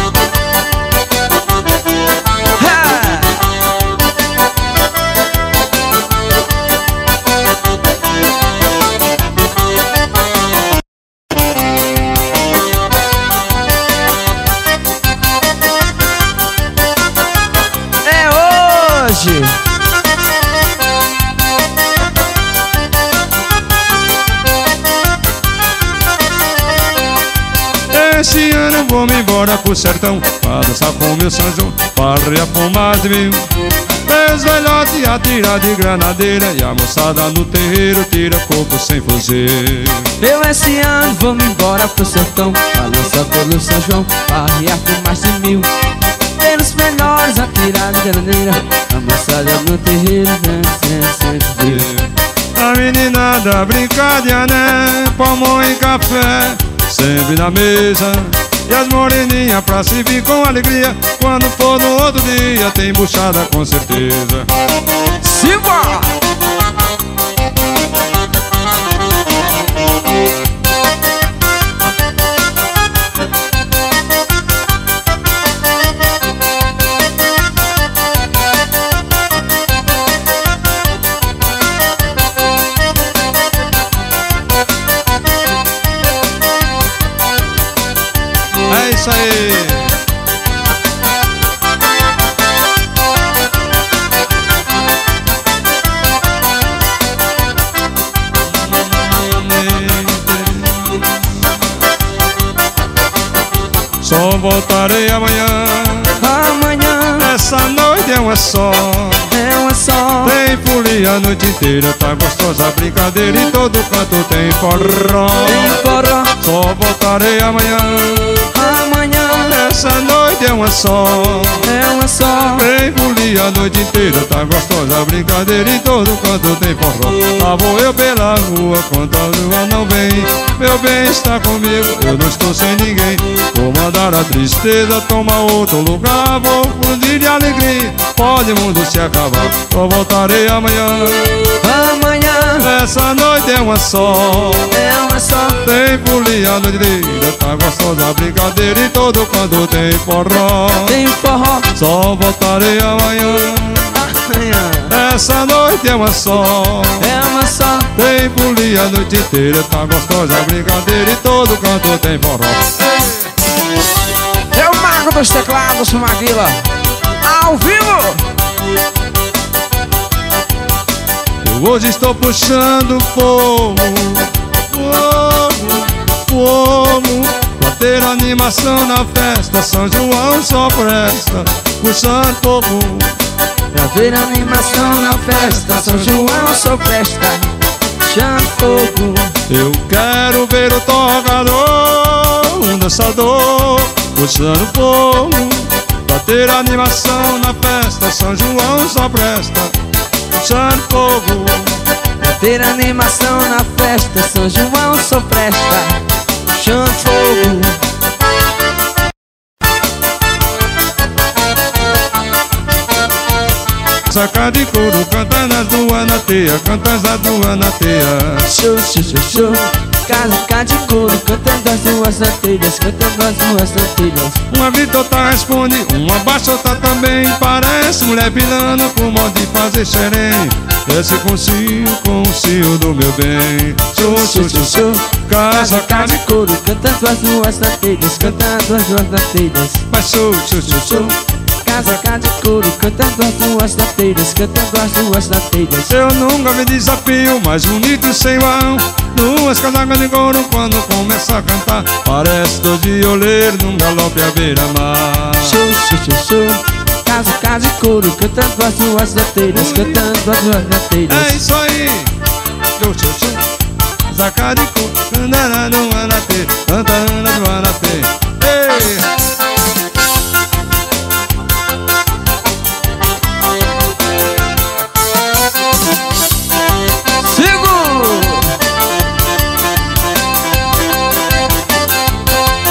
hoje! Esse ano eu vou me embora pro sertão Pra dançar com meu São João mais de mil Meus velhotes atirar de granadeira E a moçada no terreiro tira coco sem fuzil Eu esse ano vou me embora pro sertão Balança pelo São João, por mais de mil Pelos melhores a tirar de granadeira. A moçada no terreiro dança sempre viu A menina Pra brincar de ané, palmão e café. Sempre na mesa E as moreninhas pra se vir com alegria. Quando for no outro dia tem buchada com certeza. Simbora! Isso aí. Só voltarei amanhã. Amanhã. Essa noite é uma só. É uma só. Tem folia a noite inteira Tá gostosa a brincadeira Em todo canto tem forró. Tem forró. Só voltarei amanhã Amanhã Essa noite é uma só. É uma só. Tem folia a noite inteira Tá gostosa a brincadeira Em todo canto tem forró. Lá vou eu pela rua Quando a lua não vem Meu bem está comigo Eu não estou sem ninguém. Vou mandar a tristeza Tomar outro lugar Vou fundir de alegria Pode o mundo se acabar. Só voltarei amanhã. Amanhã. Essa noite é uma só. É uma só. Tem folia a noite inteira Tá gostosa a brincadeira Em todo canto tem forró Tem forró. Só voltarei amanhã Amanhã Essa noite é uma só é uma só. Tem folia a noite inteira Tá gostosa a brincadeira Em todo canto tem forró É o mago dos teclados, Maguila. Ao vivo. Eu hoje estou puxando fogo Fogo, fogo ter animação na festa São João só presta Puxando fogo Pra ver animação na festa. São João só festa. Chama fogo. Eu quero ver o tocador, um dançador, puxando fogo. Pra ter animação na festa, São João só presta, puxando fogo. Pra ter animação na festa. São João só presta. Chama fogo. Saca de couro, cantando as duas na teia, cantando as duas na teia. Show, show, show, show. Casa, cá de couro, cantando as duas antelhas, cantando as duas antelhas. Uma vitota responde, uma baixota também. Parece mulher pilando com modo de fazer xerém. Desce com o cio, com o cio do meu bem. Show, show, show, show. Casa, de couro, cantando as duas antelhas, cantando as duas antelhas. Mas show, show, show, show. Casa, cá de couro, cantando as duas antelhas, cantando as duas antelhas. Eu nunca me desafio, mais bonito sem vão Duas casacas de couro quando começa a cantar Parece dois violeiros num galope à beira-mar Show, show, show, show. Casa, cá de couro, cantando as duas antelhas, cantando as duas É antelhas. isso aí Show, show, show Zaca de couro, cantando no anatê Cantando no anatê